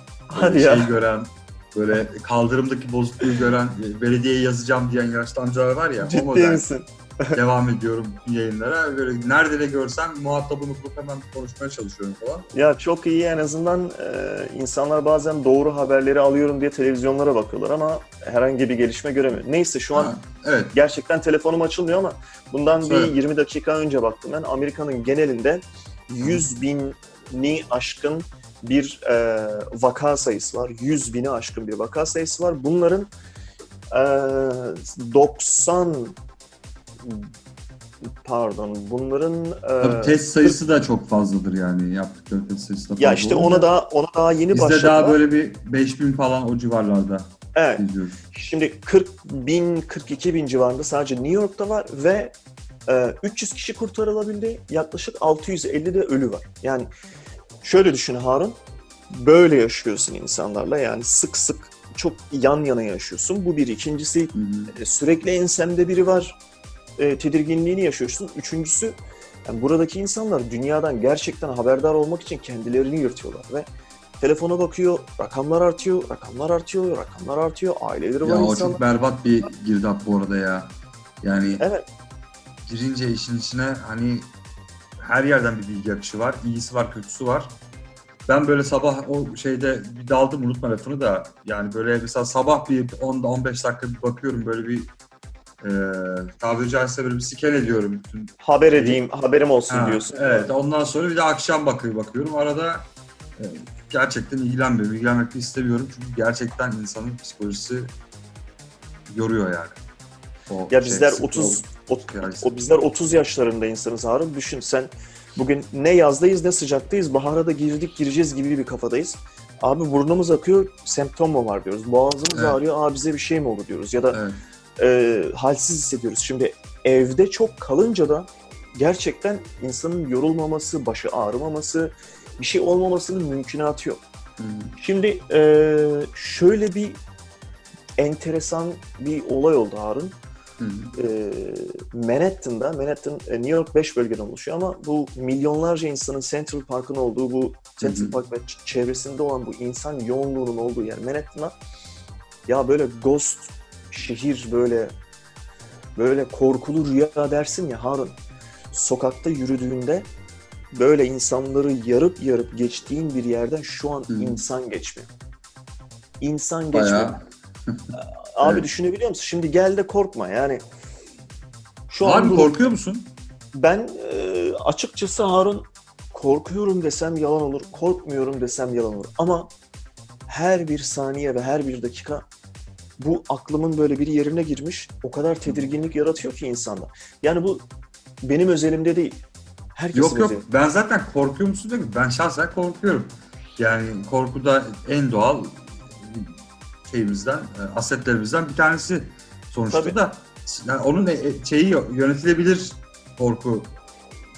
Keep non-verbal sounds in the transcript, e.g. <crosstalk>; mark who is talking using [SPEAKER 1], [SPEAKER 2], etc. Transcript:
[SPEAKER 1] Hadi
[SPEAKER 2] şey
[SPEAKER 1] ya.
[SPEAKER 2] gören, böyle kaldırımdaki bozukluğu gören, belediyeye yazacağım diyen yaşlı amcalar var ya. o
[SPEAKER 1] Ciddi
[SPEAKER 2] model.
[SPEAKER 1] misin? <laughs>
[SPEAKER 2] devam ediyorum yayınlara. Böyle nerede de görsem muhatabını bulup hemen konuşmaya çalışıyorum falan.
[SPEAKER 1] Ya çok iyi en azından e, insanlar bazen doğru haberleri alıyorum diye televizyonlara bakıyorlar ama herhangi bir gelişme göremiyor. Neyse şu an
[SPEAKER 2] Ha, evet.
[SPEAKER 1] gerçekten telefonum açılmıyor ama bundan
[SPEAKER 2] Söyle.
[SPEAKER 1] bir 20 dakika önce baktım ben Amerika'nın genelinde 100 bini aşkın bir e, vaka sayısı var. 100 bini aşkın bir vaka sayısı var. Bunların e, 90 pardon bunların e,
[SPEAKER 2] test sayısı da çok fazladır yani yaptıkları test sayısı da fazla
[SPEAKER 1] ya işte ona daha ona daha yeni
[SPEAKER 2] Bizde
[SPEAKER 1] başladılar.
[SPEAKER 2] daha böyle bir 5000 falan o civarlarda
[SPEAKER 1] Evet.
[SPEAKER 2] izliyoruz.
[SPEAKER 1] Şimdi 40 bin, 42 bin civarında sadece New York'ta var ve e, 300 kişi kurtarılabildi. Yaklaşık 650 de ölü var. Yani şöyle düşün Harun, böyle yaşıyorsun insanlarla yani sık sık çok yan yana yaşıyorsun. Bu bir. İkincisi
[SPEAKER 2] Hı hı.
[SPEAKER 1] e, sürekli ensemde biri var. E, tedirginliğini yaşıyorsun. Üçüncüsü yani buradaki insanlar dünyadan gerçekten haberdar olmak için kendilerini yırtıyorlar ve telefona bakıyor, rakamlar artıyor, rakamlar artıyor, rakamlar artıyor, aileleri var
[SPEAKER 2] Ya o
[SPEAKER 1] insanlar.
[SPEAKER 2] çok berbat bir girdap bu arada ya. Yani
[SPEAKER 1] Evet,
[SPEAKER 2] girince işin içine hani her yerden bir bilgi akışı var. İyisi var, kötüsü var. Ben böyle sabah o şeyde bir daldım unutma lafını da yani böyle mesela sabah bir 10-15 dakika bir bakıyorum böyle bir e, tabiri caizse böyle bir scan ediyorum bütün
[SPEAKER 1] haber edeyim, haberim olsun
[SPEAKER 2] Ha,
[SPEAKER 1] diyorsun.
[SPEAKER 2] Evet. Ondan sonra bir de akşam bakıyor bakıyorum. Arada e, gerçekten ilgilenmiyorum. İlgilenmek de istemiyorum. Çünkü gerçekten insanın psikolojisi yoruyor yani. O
[SPEAKER 1] Ya
[SPEAKER 2] şey,
[SPEAKER 1] bizler
[SPEAKER 2] sık-
[SPEAKER 1] 30 o, o bizler 30 yaşlarında insanız Harun. Düşün sen bugün ne yazdayız ne sıcaktayız. Bahara da girdik gireceğiz gibi bir kafadayız. Abi burnumuz akıyor, semptom mu var diyoruz. Boğazımız
[SPEAKER 2] Evet.
[SPEAKER 1] ağrıyor, abi bize bir şey mi oldu diyoruz. Ya da
[SPEAKER 2] Evet.
[SPEAKER 1] e, halsiz hissediyoruz. Şimdi evde çok kalınca da gerçekten insanın yorulmaması, başı ağrımaması, bir şey olmamasının mümkünatı yok.
[SPEAKER 2] Hı.
[SPEAKER 1] Şimdi e, şöyle bir enteresan bir olay oldu Harun. E, Manhattan'da, Manhattan e, New York 5 bölgeden oluşuyor ama bu milyonlarca insanın Central Park'ın olduğu bu Central. Park ve çevresinde olan bu insan yoğunluğunun olduğu yer Manhattan'a ya böyle ghost şehir böyle böyle korkulu rüya dersin ya Harun. Sokakta yürüdüğünde böyle insanları yarıp yarıp geçtiğin bir yerden şu an
[SPEAKER 2] Hı.
[SPEAKER 1] insan geçmiyor. İnsan geçmiyor. Abi
[SPEAKER 2] Evet.
[SPEAKER 1] düşünebiliyor musun? Şimdi gel de korkma yani. Şu an
[SPEAKER 2] Abi
[SPEAKER 1] bu-
[SPEAKER 2] korkuyor musun?
[SPEAKER 1] ben e, açıkçası Harun korkuyorum desem yalan olur, korkmuyorum desem yalan olur. Ama her bir saniye ve her bir dakika bu aklımın böyle bir yerine girmiş, o kadar tedirginlik yaratıyor ki insanda. Yani bu benim özelimde değil. Herkesin
[SPEAKER 2] Yok yok
[SPEAKER 1] özeli.
[SPEAKER 2] ben zaten korkuyor musun diyorum. Ben şahsen korkuyorum. Yani korku da en doğal şeyimizden, e, asetlerimizden bir tanesi sonuçta
[SPEAKER 1] Tabii.
[SPEAKER 2] da yani onun e- e- şeyi yönetilebilir korku